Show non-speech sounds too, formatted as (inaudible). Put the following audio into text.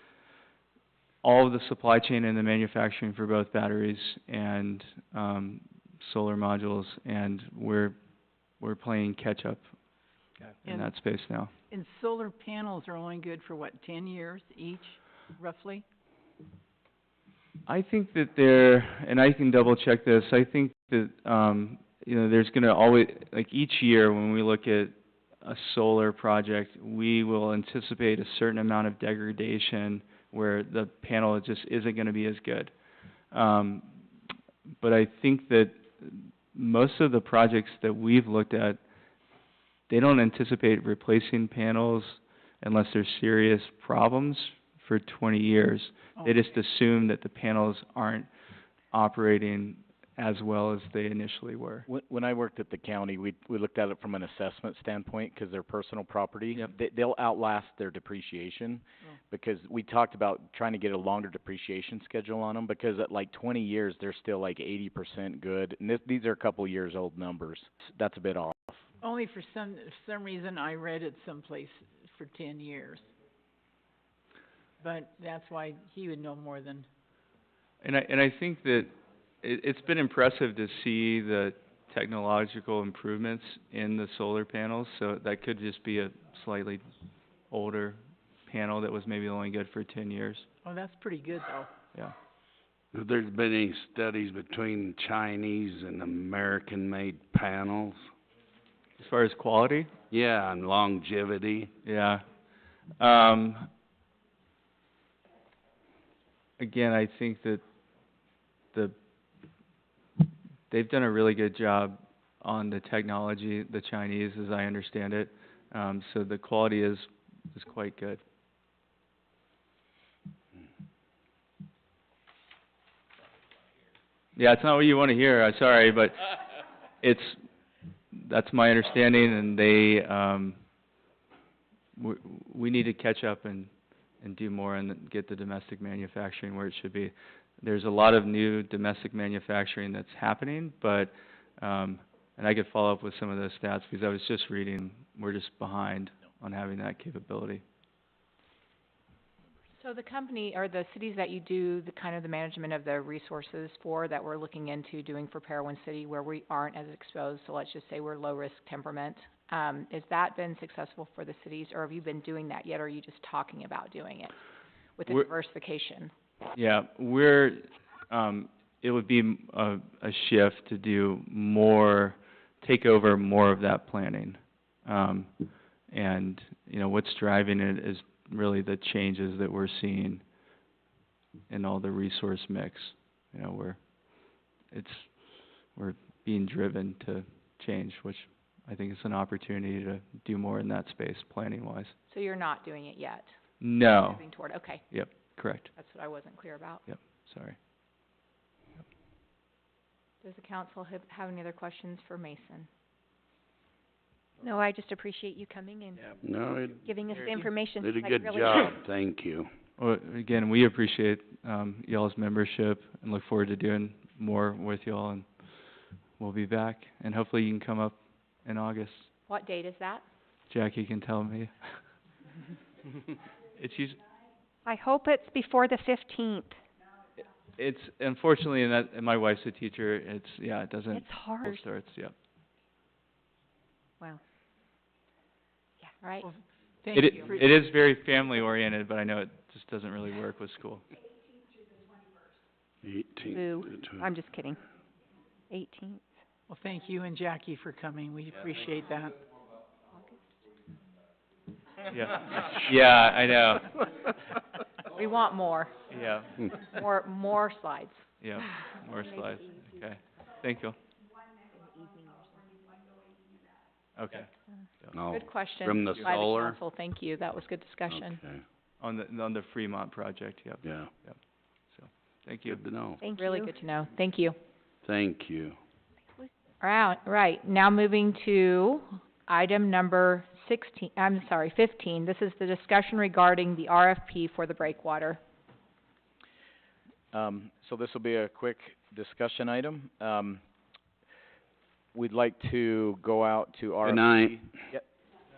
all of the supply chain and the manufacturing for both batteries and, um, solar modules, and we're, we're playing catch-up in And- that space now. And solar panels are only good for what, ten years each, roughly? I think that there, and I can double check this, I think that, um, you know, there's gonna always, like each year when we look at a solar project, we will anticipate a certain amount of degradation where the panel just isn't gonna be as good. Um, but I think that most of the projects that we've looked at, they don't anticipate replacing panels unless there's serious problems for twenty years. They just assume that the panels aren't operating as well as they initially were. When, when I worked at the county, we, we looked at it from an assessment standpoint, cause they're personal property. Yep. They, they'll outlast their depreciation, Oh. because we talked about trying to get a longer depreciation schedule on them, because at like twenty years, they're still like eighty percent good, and this, these are a couple years old numbers. That's a bit off. Only for some, for some reason I read it someplace for ten years. But that's why he would know more than, And I, and I think that it, it's been impressive to see the technological improvements in the solar panels, so that could just be a slightly older panel that was maybe only good for ten years, oh, that's pretty good though. yeah. Have there been any studies between Chinese and American-made panels? As far as quality, Yeah, and longevity. Yeah. Um, again, I think that the, they've done a really good job on the technology, the Chinese, as I understand it. Um, so the quality is, is quite good. Yeah, it's not what you wanna hear, I'm sorry, but it's, that's my understanding and they, um, we, we need to catch up and, and do more and get the domestic manufacturing where it should be. There's a lot of new domestic manufacturing that's happening, but, um, and I could follow up with some of those stats because I was just reading, we're just behind on having that capability. So the company, or the cities that you do the kind of the management of the resources for, that we're looking into doing for Parowan City, where we aren't as exposed, so let's just say we're low-risk temperament, um, has that been successful for the cities, or have you been doing that yet, or are you just talking about doing it with the We're- diversification? Yeah, we're, um, it would be m- a, a shift to do more, take over more of that planning. Um, and, you know, what's driving it is really the changes that we're seeing in all the resource mix. You know, we're, it's, we're being driven to change, which I think is an opportunity to do more in that space, planning wise. So you're not doing it yet? No, Moving toward, okay, correct, that's what I wasn't clear about. sorry. Does the council have, have any other questions for Mason? No, I just appreciate you coming and No, it giving us Very the good. information. did a I good really- job, thank you. Well, again, we appreciate, um, y'all's membership and look forward to doing more with y'all and we'll be back. And hopefully you can come up in August. What date is that? Jackie can tell (laughs) me. It's us- I hope it's before the fifteenth. it's unfortunately, and that, and my wife's a teacher, it's, yeah, it doesn't, It's hard. it starts, yeah. Wow. Yeah. Right? Well, It Thank i- you. it is very family oriented, but I know it just doesn't really work with school. Eighteen Boo. I'm just kidding. Eighteenth. Well, thank you and Jackie for coming. We appreciate that. (laughs) Yeah, yeah, I know, We want more, yeah, Hmm. (laughs) more, more slides. yeah, more slides, okay. Thank you. Okay. No, Good question. from the by the solar? council, thank you, that was good discussion. okay, On the, on the Fremont project, yep, yeah, thank you. good to know, Thank you. Really good to know, thank you. thank you. All right, right, now moving to item number sixteen, I'm sorry, fifteen. This is the discussion regarding the RFP for the breakwater. Um, so this will be a quick discussion item. Um, we'd like to go out to RFP. Good night.